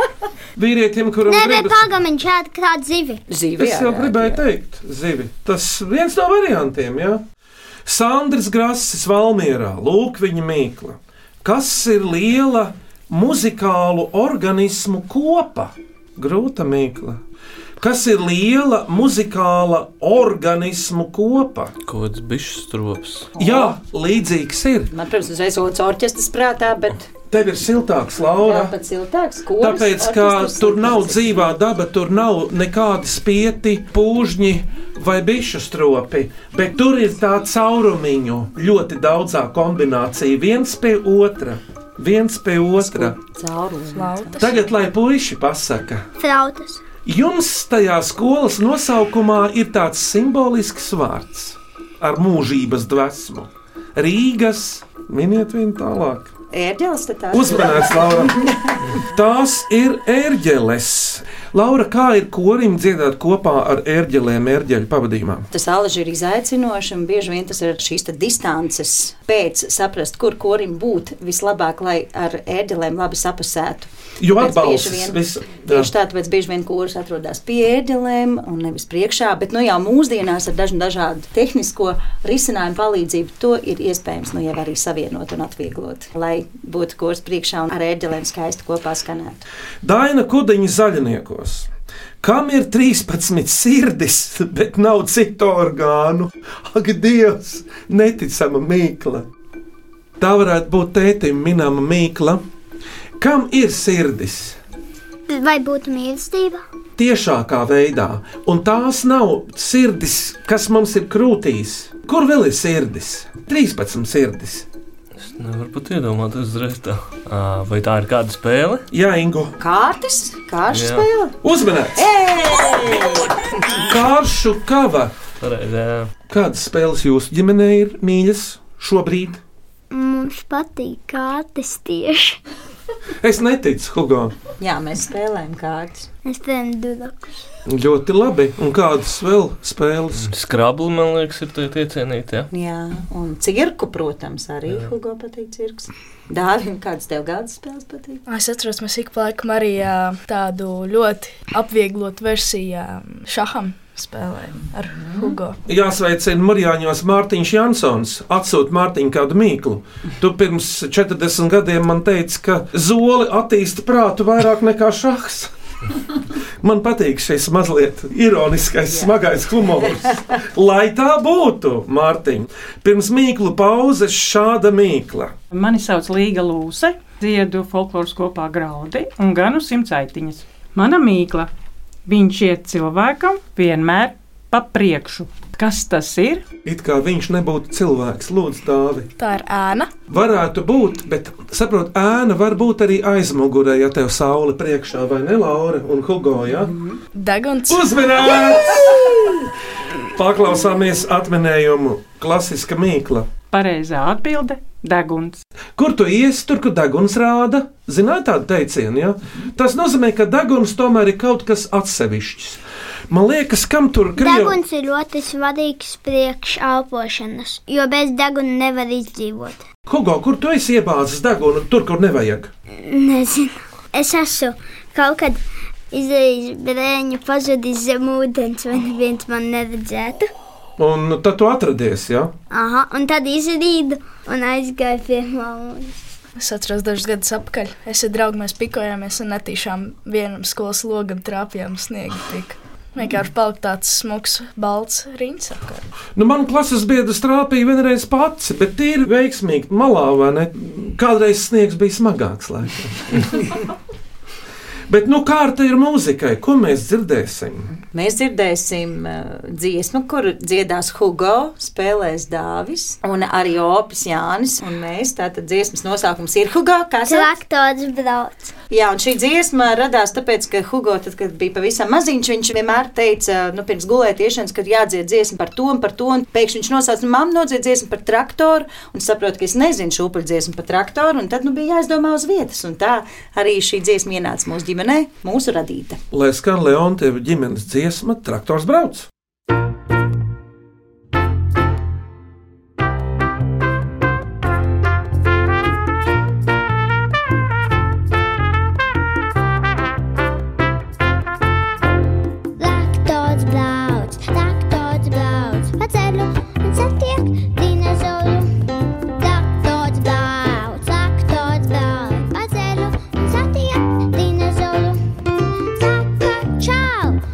vīrietim, kuram Nē, bet gribas. pagam viņš atkrāt zivi. Zīve. Es jau gribēju teikt, zivi. Tas viens no variantiem, jā. Sandrs Grasis Valmierā, lūk viņa mīkla. Kas ir liela muzikālu organismu kopa? Grūta mīkla. Kas ir liela muzikāla organismu kopa? Kods bišs strops. Jā, līdzīgs ir. Man, protams, uzreiz otrs orķestris prātā, bet Tev ir siltāks, Jā, Laura. pat siltāks, ko Tāpēc, ka tur nav dzīvā daba, tur nav nekādi spieti, pūžņi vai bišu stropi, bet tur ir tā caurumiņu ļoti daudzā kombinācija, viens pie otra. Viens pie otra. caurums. Plautas. Tagad, lai puiši pasaka, Frautas, jums tajā skolas nosaukumā ir tāds simbolisks vārds ar mūžības dvēsmu. Rīgas, miniet vienu tālāk. Ērģeles te tāds. Uzmanīgs, Laura! Tās ir ērģeles. Laura, kā ir korim dziedāt kopā ar ērģelēm, ērģeļu pavadījumā? Tas alaži ir izaicinoši, un bieži vien tas ir šīs te distances pēc saprast, kur korim būt vislabāk, lai ar ērģelēm labi sapasētu. Jo Tāpēc bieži atbalsts vien- visu. jā. Tieši tā, tāpēc bieži vien kurs atrodas pie ērģelēm un nevis priekšā, bet nu jau mūsdienās ar dažu dažādu tehnisko risinājumu palīdzību to ir iespējams nu jau arī savienot un atvieglot, lai būtu kurs priekšā un ar ērģelēm skaisti kopā skanētu. Daina Kudiņa zaļniekos. Kam ir 13 sirdis, bet nav citu orgānu? Ak, Dievs, neticama mīkla. Tā varētu būt tētim minama mīkla. Kam ir sirdis? vai būtu mīlestība? tiešākā veidā, un tās nav sirdis, kas mums ir krūtīs. Kur vēl ir sirdis? 13 sirdis. Es nevaru pat iedomāties uzreiz tā. Ā, Vai tā ir kāda spēle? Jā, Ingu, Kārtas, kārtas Jā. spēle. uzmanīts! Kāršu kava! Pareizi, jā. Kādas spēles jūsu ģimenē ir mīļas šobrīd? Mums patīk kārtas tieši. Es neticu, Hugo. Jā, mēs spēlējam kārtas. Es spēlēju dudakus. Ļoti labi. Un kādas vēl spēles? Skrabli, man liekas, ir tie iecienītie. Jā, un cirku, protams, arī Hugo patīk cirks. Dāvim, kādas tev gada spēles patīk? Es atceros, mēs ik pa laikam arī ā, tādu ļoti apvieglotu versiju ā, šaham spēlējām ar Hugo. Jāsveicina Marijāņos Mārtiņš Jansons. Atsūta Mārtiņu kādu mīklu. Tu pirms 40 gadiem man teici, ka zoli attīsta prātu vairāk nekā šahs. Man patīk šis mazliet ironiskais, smagais humors. Lai tā būtu, Mārtiņ, pirms mīklu pauzes šāda mīkla. Mani sauc Līga Lūse, dziedu folkloras kopā graudi un ganu simtsaitiņas. Mana mīkla. Viņš iet cilvēkam vienmēr pa priekšu. Kas tas ir? It kā viņš nebūtu cilvēks, lūdzu, dāvi. Tā ir ēna. Varētu būt, bet saprotu, ēna var būt arī aizmugurē, ja tev saule priekšā vai ne, Laura un Hugo. Ja? Deguns. Uzmanīgs! Paklausāmies atminējumu klasiska mīkla. Pareizā atbilde - deguns. Kur tu iesi, tur kur deguns rāda? Ziniet, tāda teiciena, ja? Tas nozīmē, ka deguns tomēr ir kaut kas atsevišķs. Man liekas, kam tur krievi? Deguns ir ļoti svarīgs priekš elpošanas, jo bez deguna nevar izdzīvot. Hugo, kur tu esi iebāzis degunu, tur kur nevajag? Nezinu. Es esmu kaut kad izdarījis brēņu, pazudis zem ūdens, vai neviens man neredzētu. Un tad tu atradies, ja? Aha, un tad izrīdu un aizgāju pie mammas. Es atceros dažus gadus atpakaļ. Es ar draugu mēs pikojāmies un netīšām vienam skolas logam trāpījām sniegu tik. Vienkārši palika tāds smags, balts riņķis. Nu, man klases biedrs trāpīja vienreiz pats, bet tīri veiksmīgi malā, vai ne? Kādreiz sniegs bija smagāks. Laikam. bet nu kārta ir mūzikai, ko mēs dzirdēsim? Mēs dzirdēsim eh, dziesmu, kur dziedās Hugo, spēlēs Dāvis un arī Opis Jānis. Un mēs tātad dziesmas nosaukums ir Hugo. Kas sauc? Traktors brauc. Jā, un šī dziesma radās tāpēc, ka Hugo, tad, kad bija pavisam maziņš, viņš vienmēr teica, nu, pirms gulētiešanas, kad jādzied dziesma par to un par to. Un pēkšņi viņš nosauca, nu, mamma nodzied dziesmu par traktoru, un saprot, ka es nezinu šo upuru dziesmu par traktoru, un tad, nu, bija jāizdomā uz vietas. Un tā arī šī dziesma ienāca mūsu ģimenē, mūsu radīta. Lai skan Leontev ģimenes dziesma, traktors brauc. Laktots brauc, laktots brauc pa ceļu un satiek dinozauru. Laktots brauc, laktots brauc pa ceļu un satiek dinozauru. Saka čau,